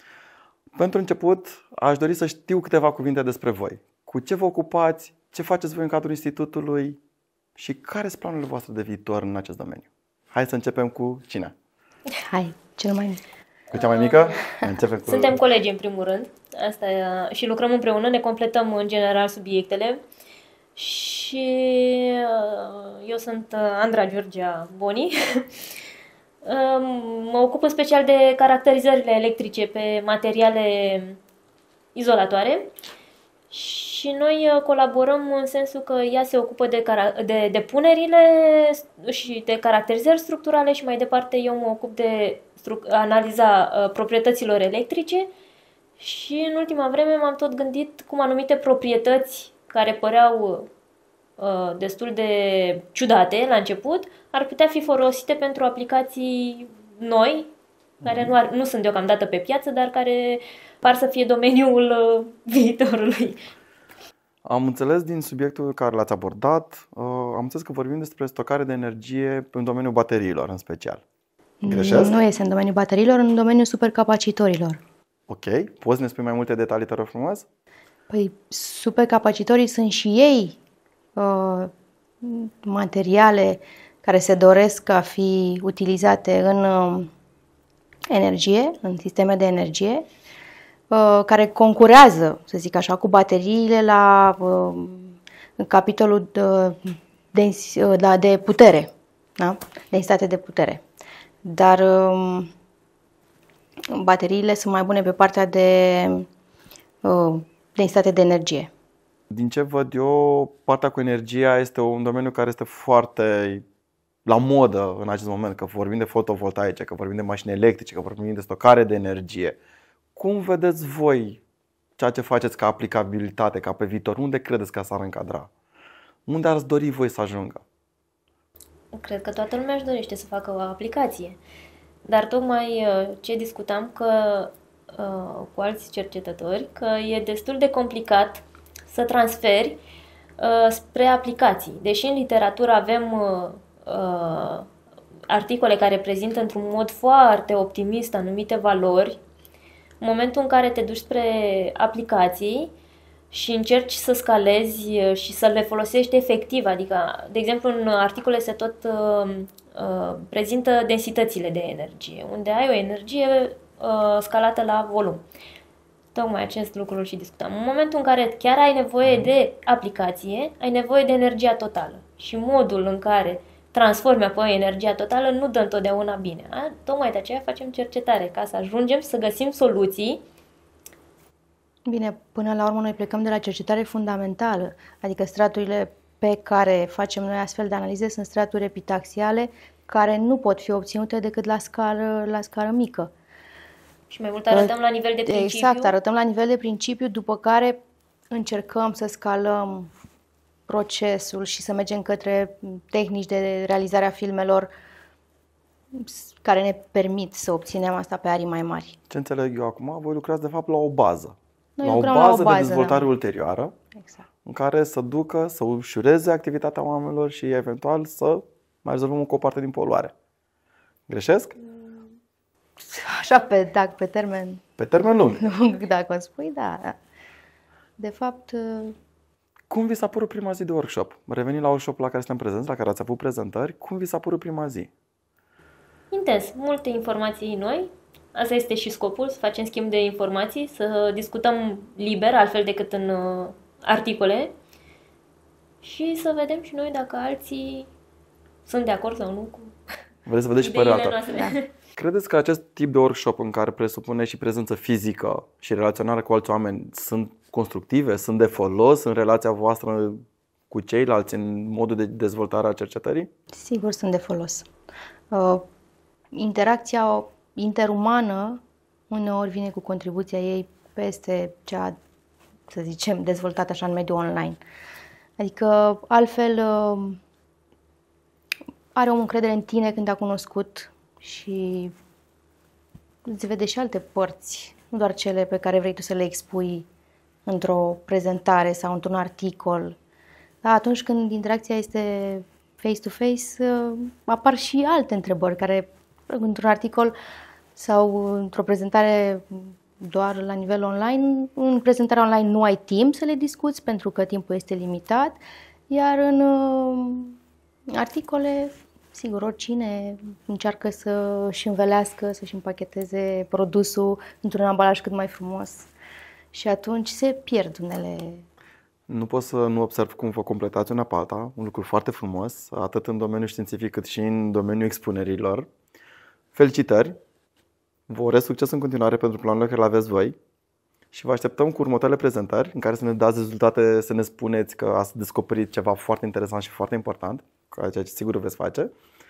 Pentru început, aș dori să știu câteva cuvinte despre voi. Cu ce vă ocupați, ce faceți voi în cadrul institutului și care sunt planurile voastre de viitor în acest domeniu. Hai să începem cu cine? Hai, cel mai mic. Cu cea mai mică? Începem cu... Suntem colegi în primul rând Asta e, și lucrăm împreună, ne completăm în general subiectele și uh, eu sunt uh, Andra Georgia Boni. Um, mă ocup în special de caracterizările electrice pe materiale izolatoare și noi uh, colaborăm în sensul că ea se ocupă de, cara- de depunerile și de caracterizări structurale și mai departe eu mă ocup de stru- analiza uh, proprietăților electrice. Și în ultima vreme m-am tot gândit cum anumite proprietăți care păreau uh, destul de ciudate la început ar putea fi folosite pentru aplicații noi, care nu, ar, nu sunt deocamdată pe piață, dar care par să fie domeniul uh, viitorului. Am înțeles din subiectul care l-ați abordat, uh, am înțeles că vorbim despre stocare de energie în domeniul bateriilor în special. Greșesc? Nu este în domeniul bateriilor, în domeniul supercapacitorilor. Ok, poți să ne spui mai multe detalii, te rog frumos? Păi, supercapacitorii sunt și ei uh, materiale care se doresc a fi utilizate în uh, energie, în sisteme de energie, uh, care concurează, să zic așa, cu bateriile la uh, în capitolul de, dens, uh, da, de putere, da? densitate de putere. Dar uh, bateriile sunt mai bune pe partea de uh, densitate de energie. Din ce văd eu, partea cu energia este un domeniu care este foarte la modă în acest moment, că vorbim de fotovoltaice, că vorbim de mașini electrice, că vorbim de stocare de energie. Cum vedeți voi ceea ce faceți ca aplicabilitate, ca pe viitor? Unde credeți că s-ar încadra? Unde ați dori voi să ajungă? Cred că toată lumea își dorește să facă o aplicație. Dar tocmai uh, ce discutam că, uh, cu alți cercetători, că e destul de complicat să transferi uh, spre aplicații. Deși în literatură avem uh, uh, articole care prezintă într-un mod foarte optimist anumite valori, în momentul în care te duci spre aplicații și încerci să scalezi uh, și să le folosești efectiv, adică, de exemplu, în articole se tot uh, uh, prezintă densitățile de energie, unde ai o energie uh, scalată la volum. Tocmai acest lucru și discutam. În momentul în care chiar ai nevoie de aplicație, ai nevoie de energia totală. Și modul în care transformi apoi energia totală nu dă întotdeauna bine. A? Tocmai de aceea facem cercetare, ca să ajungem să găsim soluții Bine, până la urmă noi plecăm de la cercetare fundamentală, adică straturile pe care facem noi astfel de analize sunt straturi epitaxiale care nu pot fi obținute decât la scară, la scară mică. și mai mult arătăm la nivel de principiu. Exact, arătăm la nivel de principiu, după care încercăm să scalăm procesul și să mergem către tehnici de realizare a filmelor care ne permit să obținem asta pe arii mai mari. Ce înțeleg eu acum, voi lucrați de fapt la o bază. Noi la o lucrăm bază, la o bază de dezvoltare da. ulterioară, Exact. în care să ducă, să ușureze activitatea oamenilor și eventual să mai rezolvăm cu o parte din poluare. Greșesc? Așa pe, da, pe termen Pe termen lung. lung, dacă o spui, da. da. De fapt, Cum vi s-a părut prima zi de workshop? Revenind la workshop la care suntem prezenți, la care ați avut prezentări, cum vi s-a părut prima zi? Intens, multe informații noi. Asta este și scopul, să facem schimb de informații, să discutăm liber, altfel decât în uh, articole și să vedem și noi dacă alții sunt de acord sau nu cu Vreți să vedeți și părerea ideile ta. noastre. Credeți că acest tip de workshop în care presupune și prezență fizică și relaționare cu alți oameni sunt constructive, sunt de folos în relația voastră cu ceilalți, în modul de dezvoltare a cercetării? sigur sunt de folos. Uh, interacția interumană uneori vine cu contribuția ei peste cea, să zicem, dezvoltată așa în mediul online. Adică, altfel, uh, are o încredere în tine când te-a cunoscut și îți vede și alte părți nu doar cele pe care vrei tu să le expui într-o prezentare sau într-un articol. Dar atunci când interacția este face-to-face, uh, apar și alte întrebări care într-un articol sau într-o prezentare doar la nivel online. În prezentarea online nu ai timp să le discuți pentru că timpul este limitat, iar în uh, articole, sigur, oricine încearcă să își învelească, să-și împacheteze produsul într-un ambalaj cât mai frumos. Și atunci se pierd unele nu pot să nu observ cum vă completați una pe alta, un lucru foarte frumos, atât în domeniul științific cât și în domeniul expunerilor. Felicitări! Vă urez succes în continuare pentru planurile care le aveți voi și vă așteptăm cu următoarele prezentări în care să ne dați rezultate, să ne spuneți că ați descoperit ceva foarte interesant și foarte important, ceea ce sigur veți face